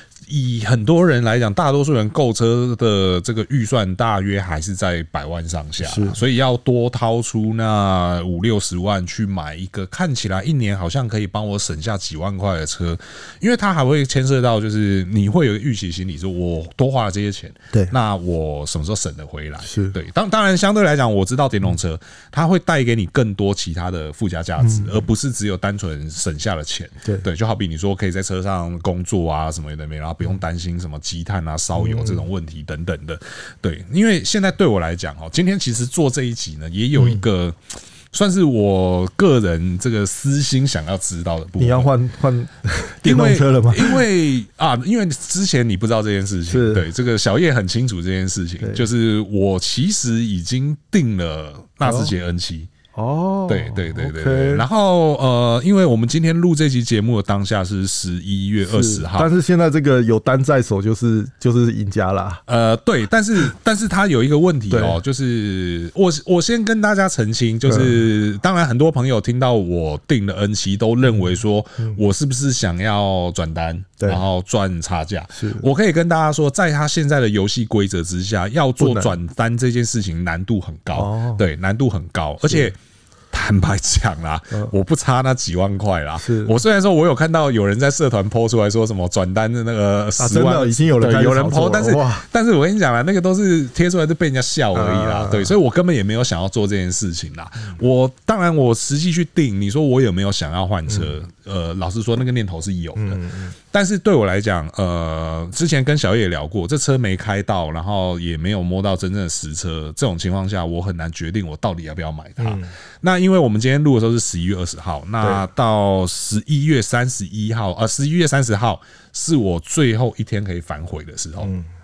以很多人来讲，大多数人购车的这个预算大约还是在百万上下是，所以要多掏出那五六十万去买一个看起来一年好像可以帮我省下几万块的车，因为它还会牵涉到就是你会有一个预期心理，说我多花了这些钱，对那我什么时候省得回来？是嗯对，当当然相对来讲，我知道电动车它会带给你更多其他的附加价值，而不是只有单纯省下了钱。对对，就好比你说可以在车上工作啊什么的没，然后不用担心什么积碳啊、烧油这种问题等等的。对，嗯因为现在对我来讲哦，今天其实做这一集呢，也有一个。嗯算是我个人这个私心想要知道的部分。你要换 换电因动为车了吗？因为啊，因为之前你不知道这件事情，是对这个小叶很清楚这件事情，对就是我其实已经定了纳智捷 N 七、哦，对对对对 OK 对。然后呃，因为我们今天录这期节目的当下是十一月二是十号，但是现在这个有单在手就是就是赢家啦，呃，对，但 是但是它有一个问题哦，就是我我先跟大家澄清，就是当然很多朋友听到我定的 N 期，都认为说我是不是想要转单，嗯对然后赚差价是。我可以跟大家说，在它现在的游戏规则之下，要做不能转单这件事情难度很高哦，对，难度很高，而且。坦白讲啦，我不差那几万块啦。嗯是我虽然说我有看到有人在社团抛出来说什么转单的那个十万，啊真的已经有人对开始有人抛，炒作了但是哇 但是我跟你讲啦，那个都是贴出来就被人家笑而已啦啊，对，所以我根本也没有想要做这件事情啦。我当然我实际去定，你说我有没有想要换车？呃，老实说，那个念头是有的，但是对我来讲，呃，之前跟小叶也聊过，这车没开到，然后也没有摸到真正的实车，这种情况下，我很难决定我到底要不要买它。那因为我们今天录的时候是十一月二十号，那到十一月三十一号，呃，十一月三十号是我最后一天可以反悔的时候。